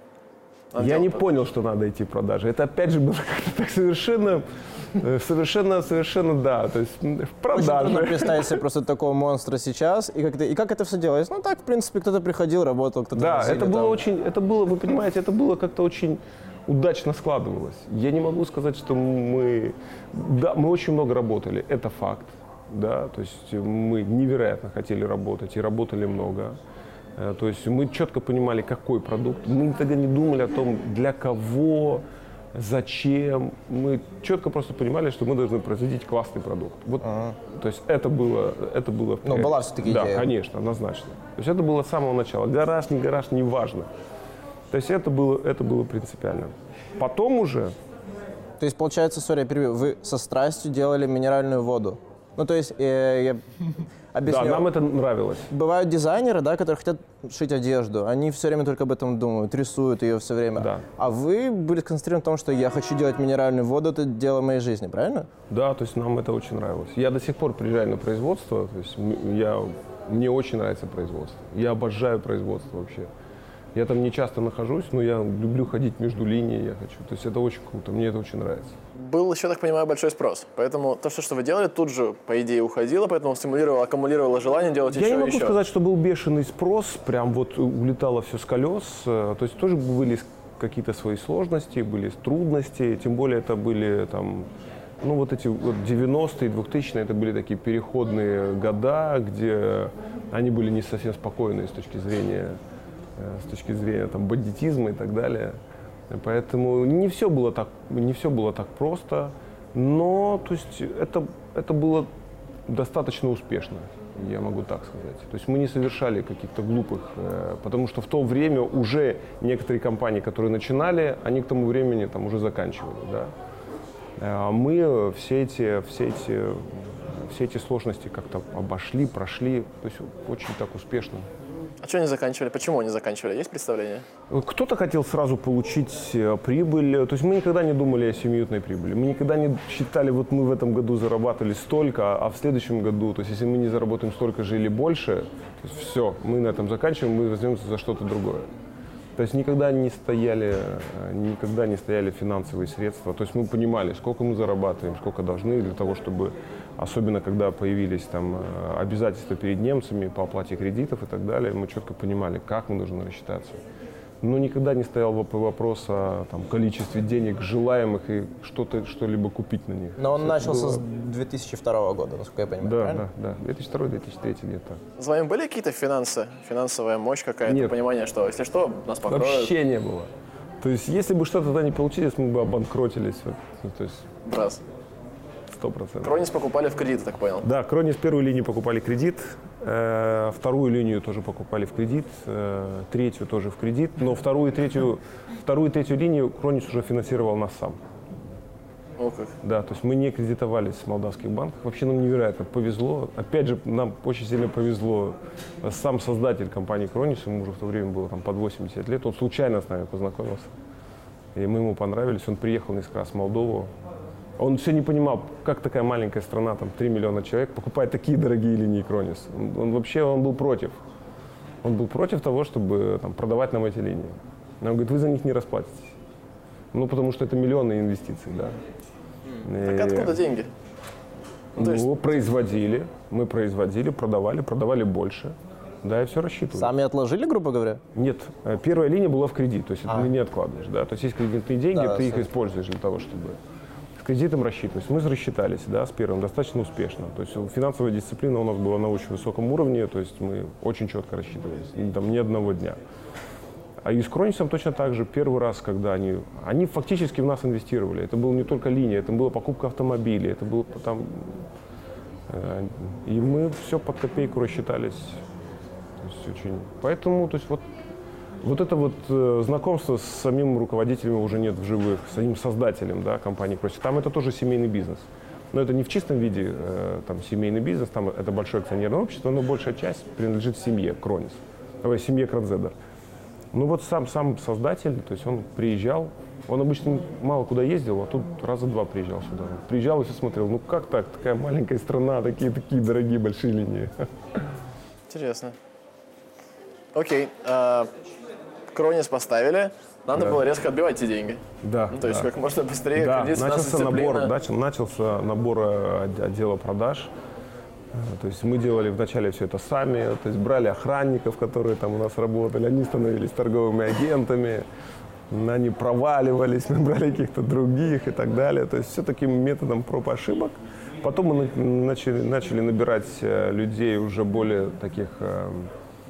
Надо Я не продажи. понял, что надо идти продажи. Это опять же было как-то так совершенно, совершенно, совершенно, да. То есть в Очень трудно представить себе просто такого монстра сейчас. И как, это, и как это все делалось? Ну так, в принципе, кто-то приходил, работал, кто-то Да, это было там. очень, это было, вы понимаете, это было как-то очень удачно складывалось. Я не могу сказать, что мы, да, мы очень много работали, это факт, да, то есть мы невероятно хотели работать и работали много. Э, То есть мы четко понимали, какой продукт. Мы тогда не думали о том, для кого, зачем. Мы четко просто понимали, что мы должны производить классный продукт. Вот, То есть это было, это было. Ну, была всё-таки Да, идея. конечно, однозначно. То есть это было с самого начала. Гараж, не гараж, не важно. То есть это было, это было принципиально. Потом уже, То есть, получается, сори, я перебью, вы со страстью делали минеральную воду. Ну, то есть, э, я да, объясню. нам это нравилось. Бывают дизайнеры, да, которые хотят шить одежду. Они все время только об этом думают, рисуют ее все время. Да. А вы были сконцентрированы в том, что я хочу делать минеральную воду, это дело моей жизни, правильно? Да, то есть нам это очень нравилось. Я до сих пор приезжаю на производство, то есть я, мне очень нравится производство. Я обожаю производство вообще. Я там не часто нахожусь, но я люблю ходить между линией, я хочу. То есть это очень круто, мне это очень нравится. Был еще, так понимаю, большой спрос. Поэтому то, что, что вы делали, тут же, по идее, уходило, поэтому стимулировало, аккумулировало желание делать Я еще не и могу еще. сказать, что был бешеный спрос, прям вот улетало все с колес. Э, То есть тоже были какие-то свои сложности, были трудности, тем более это были там, ну вот эти вот 90-е, 2000-е, это были такие переходные года, где они были не совсем спокойные с точки зрения, э, с точки зрения там бандитизма и так далее. Поэтому не все было так, не все было так просто, но то есть это, это было достаточно успешно, я могу так сказать. То есть мы не совершали каких-то глупых, э, потому что в то время уже некоторые компании, которые начинали, они к тому времени там уже заканчивали, да. А мы все эти, все эти, все эти сложности как-то обошли, прошли, то есть очень так успешно. А что они заканчивали? Почему они заканчивали? Есть представление? Кто-то хотел сразу получить э, прибыль. То есть мы никогда не думали о семиминутной прибыли. Мы никогда не считали, вот мы в этом году зарабатывали столько, а в следующем году, то есть если мы не заработаем столько же или больше, то есть все, мы на этом заканчиваем, мы возьмемся за что-то другое. То есть никогда не стояли, э, никогда не стояли финансовые средства. То есть мы понимали, сколько мы зарабатываем, сколько должны для того, чтобы, особенно когда появились там э, обязательства перед немцами по оплате кредитов и так далее, мы четко понимали, как мы должны рассчитаться но никогда не стоял вопрос о там, количестве денег желаемых и что-то, что-либо купить на них. Но он начался было... с 2002 года, насколько я понимаю, Да, правильно? да, да. 2002-2003 где-то. С вами были какие-то финансы, финансовая мощь какая-то, Нет. понимание, что если что, нас покроют? Вообще не было. То есть, если бы что-то тогда не получилось, мы бы обанкротились. Ну, то есть... Раз сто процентов. Кронис покупали в кредит, так понял? Да, Кронис первую линию покупали кредит, э, вторую линию тоже покупали в кредит, э, третью тоже в кредит, но вторую и третью, вторую и третью линию Кронис уже финансировал нас сам. О как. Да, то есть мы не кредитовались в молдавских банках. Вообще нам невероятно повезло. Опять же, нам очень сильно повезло. Сам создатель компании Кронис, ему уже в то время было там под 80 лет, он случайно с нами познакомился. И мы ему понравились. Он приехал несколько раз в Молдову, он все не понимал, как такая маленькая страна, там 3 миллиона человек, покупает такие дорогие линии Кронис. Он, он вообще он был против. Он был против того, чтобы там, продавать нам эти линии. Он говорит, вы за них не расплатитесь. Ну, потому что это миллионы инвестиций, да. Так и... откуда деньги? Ну, ну есть... производили, мы производили, продавали, продавали больше. Да, и все рассчитывали. Сами отложили, грубо говоря? Нет, э, первая линия была в кредит, то есть а. ты не откладываешь, да. То есть есть кредитные деньги, да, ты их используешь для того, чтобы с кредитом рассчитывались. Мы рассчитались да, с первым достаточно успешно. То есть финансовая дисциплина у нас была на очень высоком уровне, то есть мы очень четко рассчитывались, там ни одного дня. А и с Кронисом точно так же. Первый раз, когда они... Они фактически в нас инвестировали. Это была не только линия, это была покупка автомобилей, это было там... Э, и мы все под копейку рассчитались. То есть очень... Поэтому, то есть вот вот это вот э, знакомство с самим руководителем уже нет в живых, с самим создателем да, компании Кросси. Там это тоже семейный бизнес. Но это не в чистом виде э, там, семейный бизнес, там это большое акционерное общество, но большая часть принадлежит семье Кронис, давай, семье Кранзедер. Ну вот сам, сам создатель, то есть он приезжал, он обычно мало куда ездил, а тут раза два приезжал сюда. Приезжал и все смотрел, ну как так, такая маленькая страна, такие такие дорогие большие линии. Интересно. Окей. А, Кронис поставили, надо да. было резко отбивать эти деньги. Да. Ну, то есть да. как можно быстрее да. начался набор, начал, начался набор э, отдела продаж. Э, то есть мы делали вначале все это сами, то есть брали охранников, которые там у нас работали, они становились торговыми агентами, они проваливались, мы брали каких-то других и так далее. То есть все таким методом проб ошибок. Потом мы начали, начали набирать э, людей уже более таких